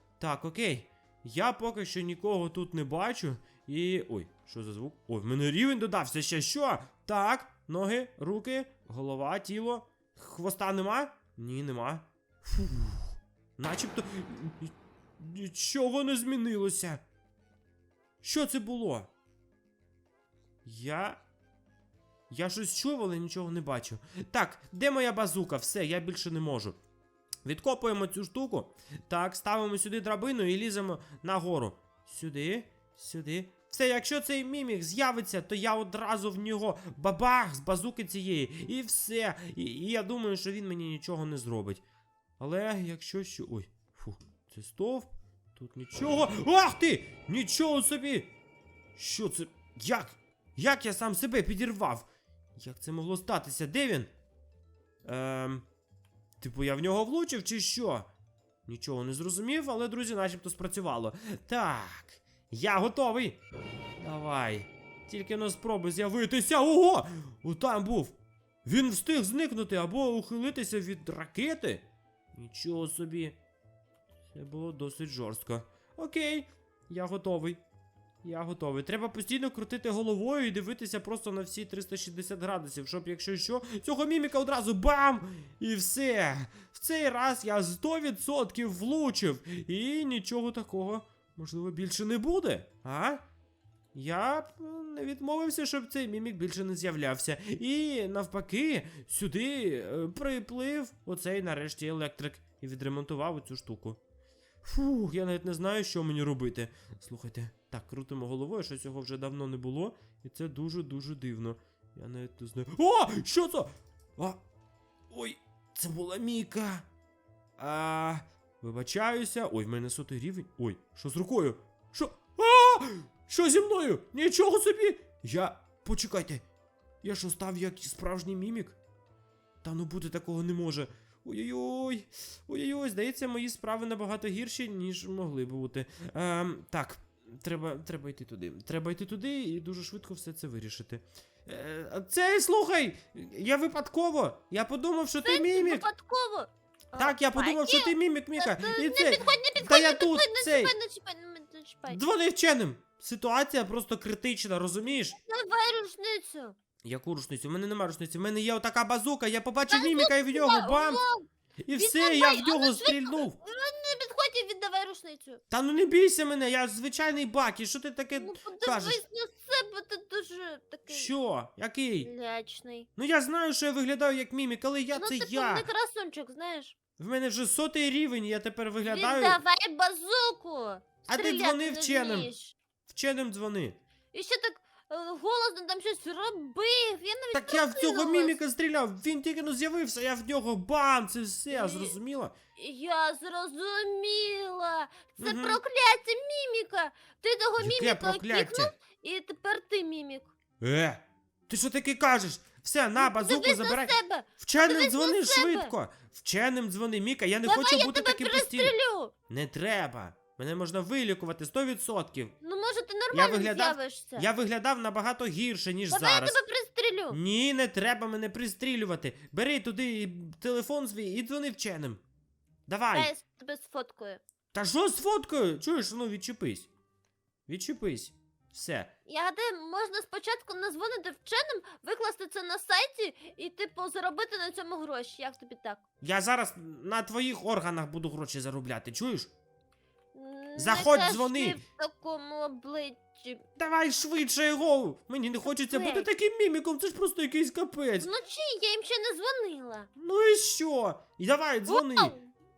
Так, окей. Я поки що нікого тут не бачу. І. Ой, що за звук? Ой, в мене рівень додався ще що? Так, ноги, руки, голова, тіло. Хвоста нема? Ні, нема. Фух. Начебто. Нічого не змінилося. Що це було? Я. Я щось чув, але нічого не бачу. Так, де моя базука? Все, я більше не можу. Відкопуємо цю штуку. Так, ставимо сюди драбину і ліземо нагору. Сюди, сюди. Все, якщо цей мімік з'явиться, то я одразу в нього бабах з базуки цієї. І все. І, і я думаю, що він мені нічого не зробить. Але якщо що. Ой, фу, це стовп. Тут нічого. Ах ти! Нічого собі! Що це? Як? Як я сам себе підірвав? Як це могло статися? Де він? Ем. Типу, я в нього влучив чи що? Нічого не зрозумів, але, друзі, начебто спрацювало. Так, я готовий. Давай. Тільки но спробуй з'явитися. Ого! Отам був. Він встиг зникнути або ухилитися від ракети. Нічого собі. Це було досить жорстко. Окей, я готовий. Я готовий. Треба постійно крутити головою і дивитися просто на всі 360 градусів, щоб якщо що, цього міміка одразу бам! І все. В цей раз я 100% влучив. І нічого такого, можливо, більше не буде. А? Я б е, не відмовився, щоб цей мімік більше не з'являвся. І навпаки, сюди е, приплив оцей нарешті електрик і відремонтував оцю штуку. Фух, я навіть не знаю, що мені робити. Слухайте, так, крутимо головою, що цього вже давно не було, і це дуже-дуже дивно. Я навіть не знаю. О! Що це? А! Ой, це була Міка. А, вибачаюся. Ой, в мене сотий рівень. Ой, що з рукою? Що? А! Що зі мною? Нічого собі! Я. Почекайте. Я що став як справжній мімік? Та ну бути такого не може. Ой-ой-ой. Ой-ой-ой, здається, мої справи набагато гірші, ніж могли б бути. Ем, так, треба, треба йти туди. Треба йти туди і дуже швидко все це вирішити. Е, це слухай! Я випадково! Я подумав, що ти Це мімік! випадково. Так, я подумав, що ти мімік, Міка. І Не підходь, не підходь, Та я не тут, підходь, не цей. чіпай, не чіпай, не- не чіпай. Дзвони вченим! Ситуація просто критична, розумієш? Давай рушницю. Яку рушницю? У мене немає рушниці, у мене є отака базука, я побачив міміка і в нього бам! І все, я в нього стрільнув. Не підходь і віддавай рушницю. Та ну не бійся мене, я звичайний бак, і що ти таке Ну кажеш? подивись на себе, ти дуже такий Що? Який? лячний. Ну я знаю, що я виглядаю як мімік, але я ну це ти я. не красунчик, знаєш. В мене вже сотий рівень, я тепер виглядаю. Віддавай базуку. А ти Стріляти дзвонив не вченим. вмієш. Вченим дзвони. І ще так голосно там щось робив. Я навіть Так я в цього прокинулась. міміка стріляв, він тільки ну з'явився, я в нього бам, це все, Ні. зрозуміла? Я зрозуміла. Це Мгм. прокляття міміка. Ти того Яке міміка прокляття? кікнув, і тепер ти мімік. Е, ти що таке кажеш? Все, на базуку Дивись забирай. на себе. Вченим Дивись на дзвони себе. швидко. Вченим дзвони, Міка, я не Давай хочу я бути тебе таким постійним. пристрелю. Не треба. Мене можна вилікувати 100%. Ну може ти нормально виглядав- з'явишся. Я виглядав набагато гірше, ніж Давай зараз. я тебе пристрелю. Ні, не треба мене пристрілювати. Бери туди телефон свій і дзвони вченим. Давай. Дай я тебе сфоткаю. Та що з фоткою? Чуєш, ну відчепись. Відчепись. Все. Я гадаю, можна спочатку назвонити вченим, викласти це на сайті і, типу, заробити на цьому гроші. Як тобі так? Я зараз на твоїх органах буду гроші заробляти, чуєш? Заходь, не дзвони. в такому обличчі. Давай швидше його! Мені не хочеться Окей. бути таким міміком, це ж просто якийсь капець. Вночі я їм ще не дзвонила. Ну і що? І давай, дзвони. Вау!